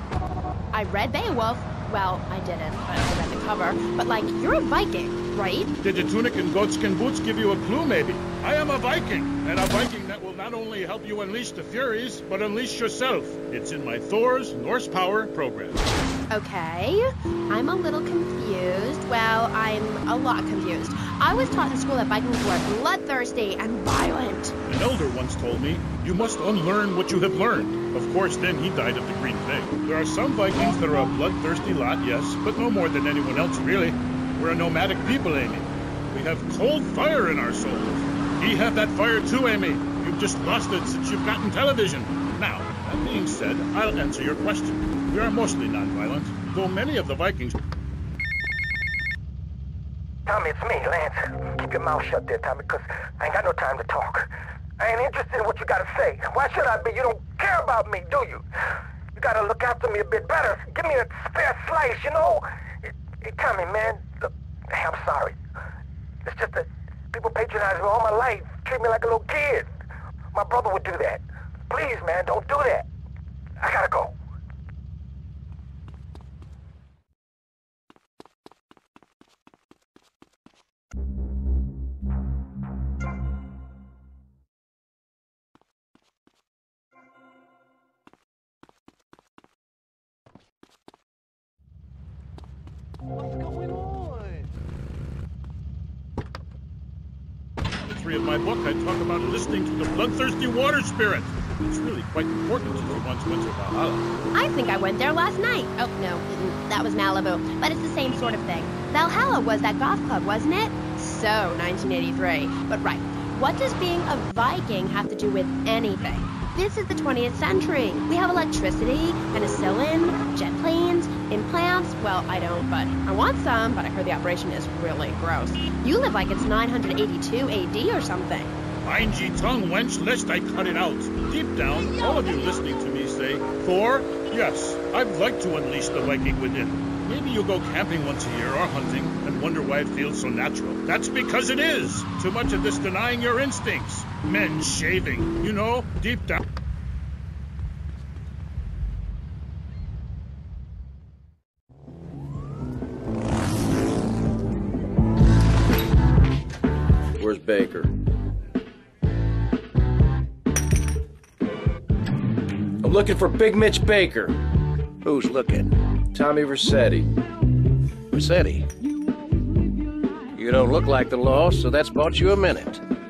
I read Beowulf. Well, I didn't, I read the cover. But, like, you're a Viking, right? Did the tunic and goatskin boots give you a clue, maybe? I am a Viking, and a Viking that will not only help you unleash the Furies, but unleash yourself. It's in my Thor's Norse Power program. Okay. I'm a little confused. Well, I'm a lot confused. I was taught in school that Vikings were bloodthirsty and violent. An elder once told me, you must unlearn what you have learned. Of course, then he died of the green plague. There are some Vikings that are a bloodthirsty lot, yes, but no more than anyone else, really. We're a nomadic people, Amy. We have cold fire in our souls. We have that fire too, Amy. You've just lost it since you've gotten television. Now, that being said, I'll answer your question. We are mostly non-violent, though many of the Vikings... Tommy, it's me, Lance. Keep your mouth shut there, Tommy, because I ain't got no time to talk. I ain't interested in what you gotta say. Why should I be? You don't care about me, do you? You gotta look after me a bit better. Give me a spare slice, you know? Hey, Tommy, man, look, I'm sorry. It's just that people patronize me all my life, treat me like a little kid. My brother would do that. Please, man, don't do that. I gotta go. 3 of my book, I talk about listening to the bloodthirsty water spirit. It's really quite important if you want to enter Valhalla. I think I went there last night. Oh, no, that was Malibu. But it's the same sort of thing. Valhalla was that golf club, wasn't it? So, 1983. But right, what does being a Viking have to do with anything? This is the 20th century. We have electricity, penicillin, jet planes, implants. Well, I don't, but I want some, but I heard the operation is really gross. You live like it's 982 AD or something. Mind ye tongue, wench, lest I cut it out. Deep down, all of you listening to me say, Thor, yes, I'd like to unleash the Viking within. Maybe you'll go camping once a year or hunting and wonder why it feels so natural. That's because it is. Too much of this denying your instincts. Men shaving, you know, deep down. Baker? I'm looking for Big Mitch Baker. Who's looking? Tommy Vercetti. Vercetti? You don't look like the law, so that's bought you a minute.